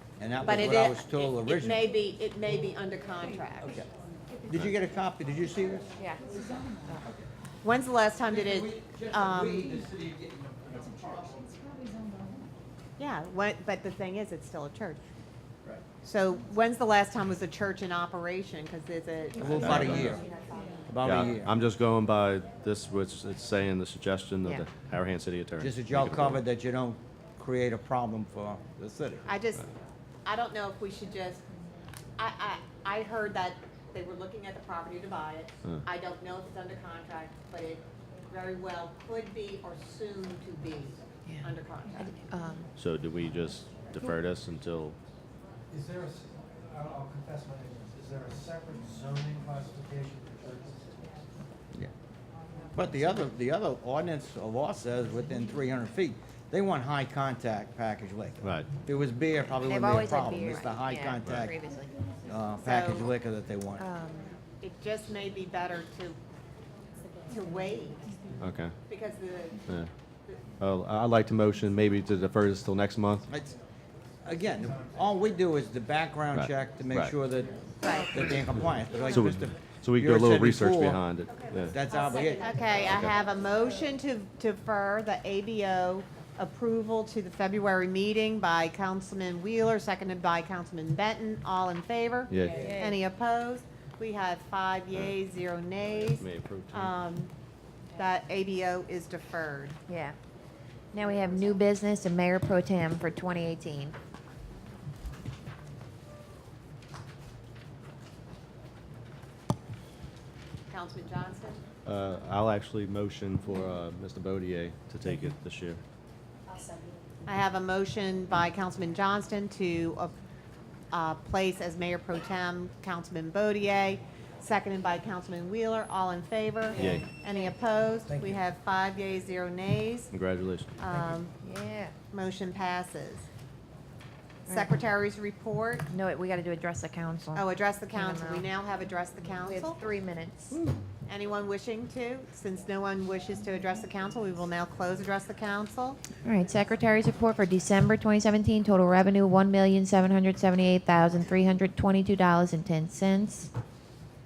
And that But was it what I is, was told it may originally. be, it may be under contract. Okay. Did you get a copy? Did you see this? Yeah. When's the last time did it, um, yeah, what, but the thing is, it's still a church. So when's the last time was the church in operation? Cause there's a, About a year. About a Yeah, year. I'm just going by this, which it's saying the suggestion Yeah. of the Harahan City Attorney. Just that y'all covered that you don't create a problem for the city. I just, I don't know if we should just, I, I, I heard that they were looking at the property to buy it. Huh. I don't know if it's under contract, but it very well could be or soon to be under contract. So do we just defer this until, Is there a, s- I'll I'll confess my ignorance, is there a separate zoning classification for churches? Yeah. But the other, the other ordinance or law says within three hundred feet, they want high contact package liquor. Right. If it was beer, probably wouldn't They've be a always had problem. beer. It's the high yeah, contact, Previously. uh, package So- liquor that they want. It just may be better to, to wait, okay, because the, yeah. Oh, I- I'd like to motion maybe to defer this till next month. It's, again, all we do is the background Right, check to make right. sure that, that they're in compliance. But like So we, Mr. so we do a Buick little said research before, behind it, yeah. That's obligation. okay, I have a motion to defer the ABO approval to the February meeting by Councilman Wheeler, seconded by Councilman Benton, all in favor? Yeah. Any opposed? We have five yays, zero nays. May approve tonight. uh, Um, that ABO is deferred. Yeah. Now we have new business and mayor pro tem for 2018. Councilman Johnson? Uh, I'll actually motion for, uh, Mr. Bodier to take it this year. I have a motion by Councilman Johnston to uh, uh, place as Mayor Pro Tem Councilman Bodier, seconded by Councilman Wheeler. All in favor? Yay. Any opposed? Thank We you. have five yeas, zero nays. Congratulations. Um, Yeah. Motion passes. Secretary's report. No, wait, we got to do address the council. Oh, address the council. We know. now have address the We council. have three minutes. Anyone wishing to? Since no one wishes to address the council, we will now close address the council. All right, secretary's report for December 2017, total revenue $1,778,322.10.